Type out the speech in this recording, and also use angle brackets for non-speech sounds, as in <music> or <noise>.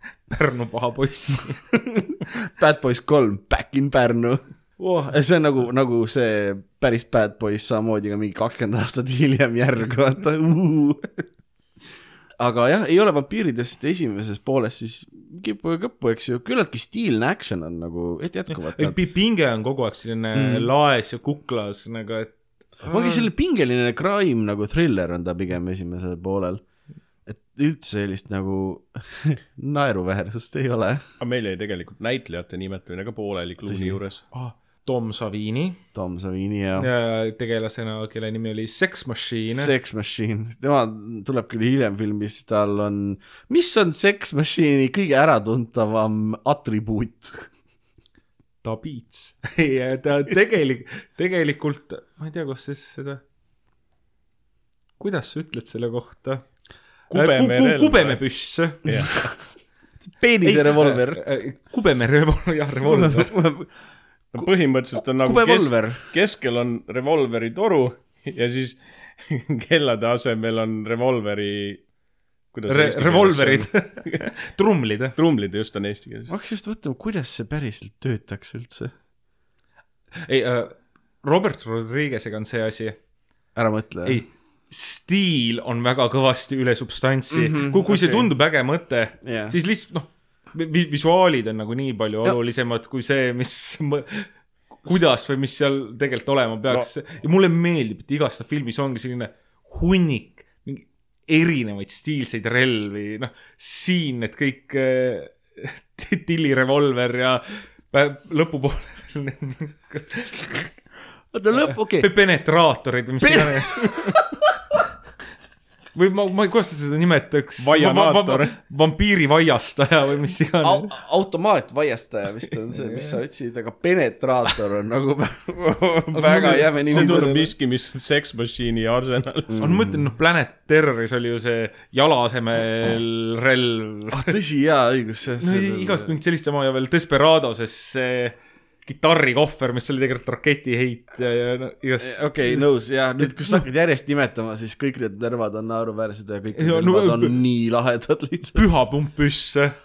Pärnu paha poiss. <laughs> Bad Boys kolm, Back in Pärnu oh,. see on nagu, nagu see päris Bad Boys samamoodi ka mingi kakskümmend aastat hiljem järg, vaata uh.. aga jah, ei ole vampiiridest esimeses pooles siis kippu ja kõppu, eks ju, küllaltki stiilne action on nagu, et jätkuvalt nad pinge on kogu aeg selline mm. laes ja kuklas nagu, et ongi selline pingeline crime nagu thriller on ta pigem esimesel poolel. et üldse sellist nagu <laughs> naeruväärsust ei ole. aga meil jäi tegelikult näitlejate nimetamine ka pooleli Clooney juures. ah, Tom Savini Tom Savini ja tegelasena, kelle nimi oli Sex Machine. Sex Machine, tema tuleb küll hiljem filmis, tal on, mis on Sex Machine'i kõige äratuntavam atribuut? ta beats. ei, ta tegelik-, tegelikult, ma ei tea, kas siis seda, kuidas sa ütled selle kohta? Kubemerelv. kubemepüss. <laughs> peenise revolver. kubeme <laughs> revolver, jah, revolver. Põhimõtteliselt on nagu kes, kubevolver. keskel on revolveri toru ja siis <laughs> kellade asemel on revolveri kuidas Re-, revolverid <laughs> trumlid. trumlid just on eesti keeles ma. hakkasin just mõtlema, kuidas see päriselt töötaks üldse. ei äh,, Robert Rodriguez'ega on see asi, ära mõtle. ei, stiil on väga kõvasti üle substantsi mm. -hmm, kui, kui okay. see tundub äge mõte Jah. siis lihtsalt noh, visuaalid on nagu nii palju olulisemad kui see, mis, <laughs> kuidas või mis seal tegelikult olema peaks no.. ja mulle meeldib, et igas filmis ongi selline hunnik mingi erinevaid stiilseid relvi, noh, siin need kõik äh, <laughs> tillirevolver ja lõpupoole <laughs> oota, lõpp, okei Pe- penetraatorid või mis iganes. Või ma, ma ei, kuidas sa seda nimetaks? Vaianaator. vampiirivajastaja või mis Au, iganes. automaatvaiastaja vist on see, mis sa ütlesid, aga penetraator on nagu väga jäme nimi. see tundub miski, mis on Sex Machine'i arsenalis ma mõtlen, noh, Planet Terroris oli ju see jala asemel relv. ah tõsi, jaa, õigus. no igast mingit sellist jama ja veel Desperadoses see kitarrikohver, mis oli tegelikult raketiheitja ja no igast. okei, nõus ja nüüd, kus sa hakkad järjest nimetama, siis kõik need nõrvad on naeruväärsed ja kõik need Ja, no, nõrvad on p- nii lahedad lihtsalt. püha pumppüss.